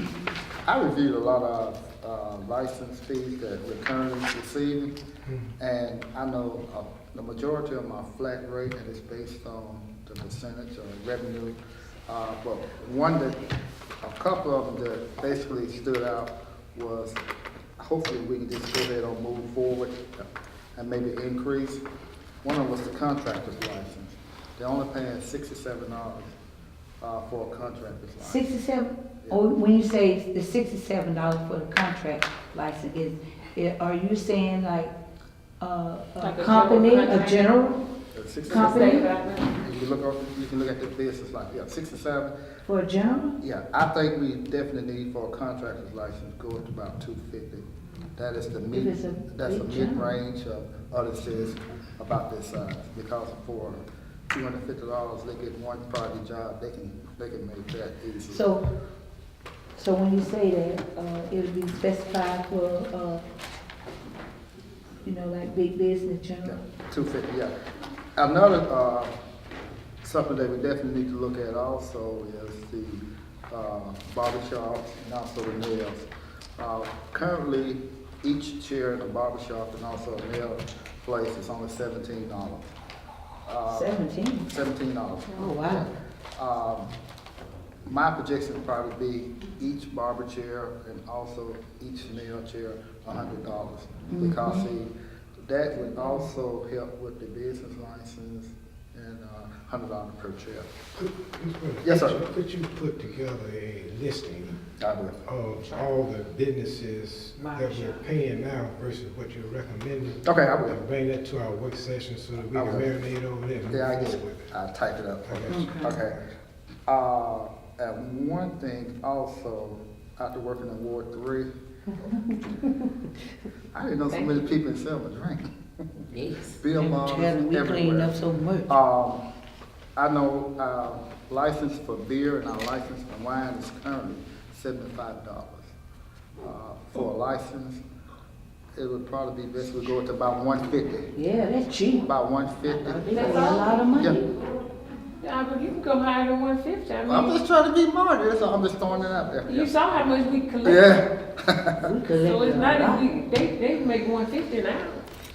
I reviewed a lot of, uh, license fees that we're currently receiving. And I know, uh, the majority of my flat rate, and it's based on the percentage of revenue. Uh, but one that, a couple of them that basically stood out was, hopefully we can just go ahead and move forward and maybe increase. One of them was the contractor's license. They're only paying sixty-seven dollars, uh, for a contractor's license. Sixty-seven, oh, when you say the sixty-seven dollars for the contract license, is, i- are you saying like, uh, Like a a company, general a contract? general, Uh, 67 Company? If you look up, you can look at the business like, yeah, six or seven, for a general? yeah, I think we definitely need for a contractor's license, go up to about two fifty. That is the If mid, it's a that's a big job. mid-range of other cities about this size, because for two hundred fifty dollars, they get one project job, they can, they can make that easy. So, so when you say that, uh, it'll be specified for, uh, you know, like big business general? Two fifty, yeah. Another, uh, something that we definitely need to look at also is the, uh, barber shops and also the nails. Uh, currently, each chair in a barber shop and also a nail place is only seventeen dollars. Uh, Seventeen? Seventeen dollars. Oh, wow. Um, my projection would probably be each barber chair and also each nail chair, a hundred dollars. Because see, that would also help with the business license and a hundred dollar per chair. Could- could- Yes, sir. could you- Could you put together a listing I would. of all the businesses that we're paying now versus what you're recommending? Okay, I will. And bring that to our work session so that we I can will. marinate over there and Yeah, I move guess, forward with it. I'll type it up. I got you. Okay. Uh, and one thing also, after working in Ward Three, I didn't know so many people in Selma drank. Yes. Bill Maher We cleaned everywhere. up so much. Um, I know, uh, license for beer and our license for wine is currently seventy-five dollars. Uh, for a license, it would probably be best we go to about one fifty, Yeah, that's cheap. about one They fifty. pay a lot of money. Nah, but you can go higher than one fifty, I I'm mean, just trying to be modest, that's all. I'm just throwing it out there. you saw how much we collected. Yeah. We collected So it's a not, lot. as we- they, they make one fifty an hour.